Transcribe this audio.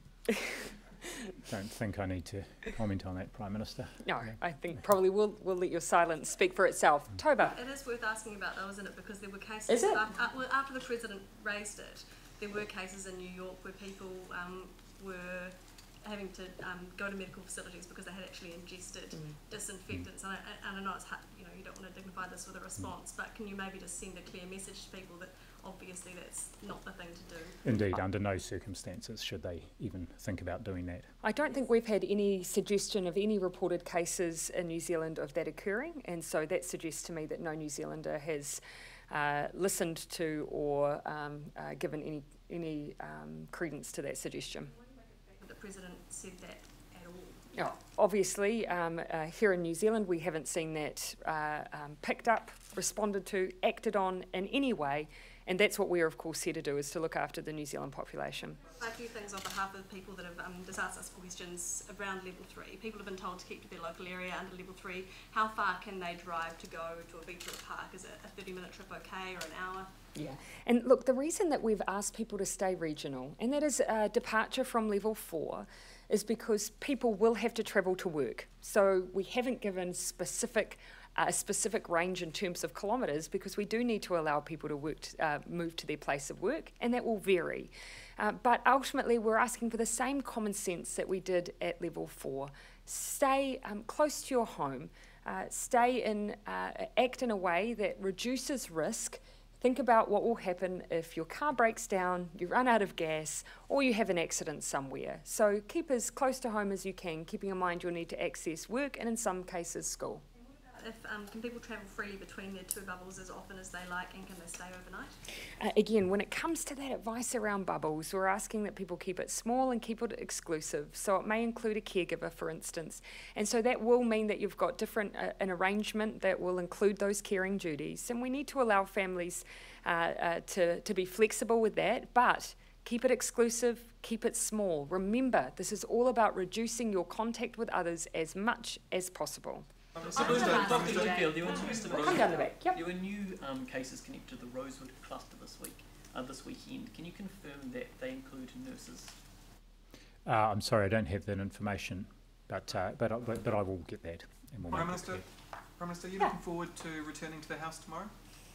Don't think I need to comment on that, Prime Minister. No, I think probably we'll, we'll let your silence speak for itself. Tova. It is worth asking about though, isn't it? Because there were cases Is it? af- af- well, after the president raised it, there were cases in New York where people um, were having to um, go to medical facilities because they had actually ingested Mm. disinfectants. And I, and I know it's hard, you know you don't want to dignify this with a response, but can you maybe just send a clear message to people that obviously that's not the thing to do. Indeed, under no circumstances should they even think about doing that. I don't think we've had any suggestion of any reported cases in New Zealand of that occurring, and so that suggests to me that no New Zealander has uh, listened to or um, uh, given any any um, credence to that suggestion. The president said that at all. Oh, obviously, um, uh, here in New Zealand, we haven't seen that uh, um, picked up, responded to, acted on in any way, and that's what we're, of course, here to do, is to look after the New Zealand population. A few things on behalf of people that have um, just asked us questions around level three. People have been told to keep to their local area under level three. How far can they drive to go to a beach or a park? Is it a 30 minute trip okay or an hour? Yeah, and look, the reason that we've asked people to stay regional, and that is a departure from level four, is because people will have to travel to work. So we haven't given specific a specific range in terms of kilometres because we do need to allow people to work uh, move to their place of work, and that will vary. Uh, but ultimately, we're asking for the same common sense that we did at level four. Stay um, close to your home. Uh, stay in, uh, act in a way that reduces risk. Think about what will happen if your car breaks down, you run out of gas, or you have an accident somewhere. So keep as close to home as you can, keeping in mind you'll need to access work and, in some cases, school if um, can people travel freely between their two bubbles as often as they like, and can they stay overnight? Uh, again, when it comes to that advice around bubbles, we're asking that people keep it small and keep it exclusive. So it may include a caregiver, for instance, and so that will mean that you've got different uh, an arrangement that will include those caring duties, and we need to allow families uh, uh to to be flexible with that, but. Keep it exclusive, keep it small. Remember, this is all about reducing your contact with others as much as possible. So, Dr. Whitfield, there were two, Come down the back. Yep. There were new um, cases connected to the Rosewood cluster this week, uh, this weekend. Can you confirm that they include nurses? Uh, I'm sorry, I don't have that information, but uh, but, but, but I will get that. And we'll Prime Minister, Prime Minister, are you yeah. looking forward to returning to the House tomorrow?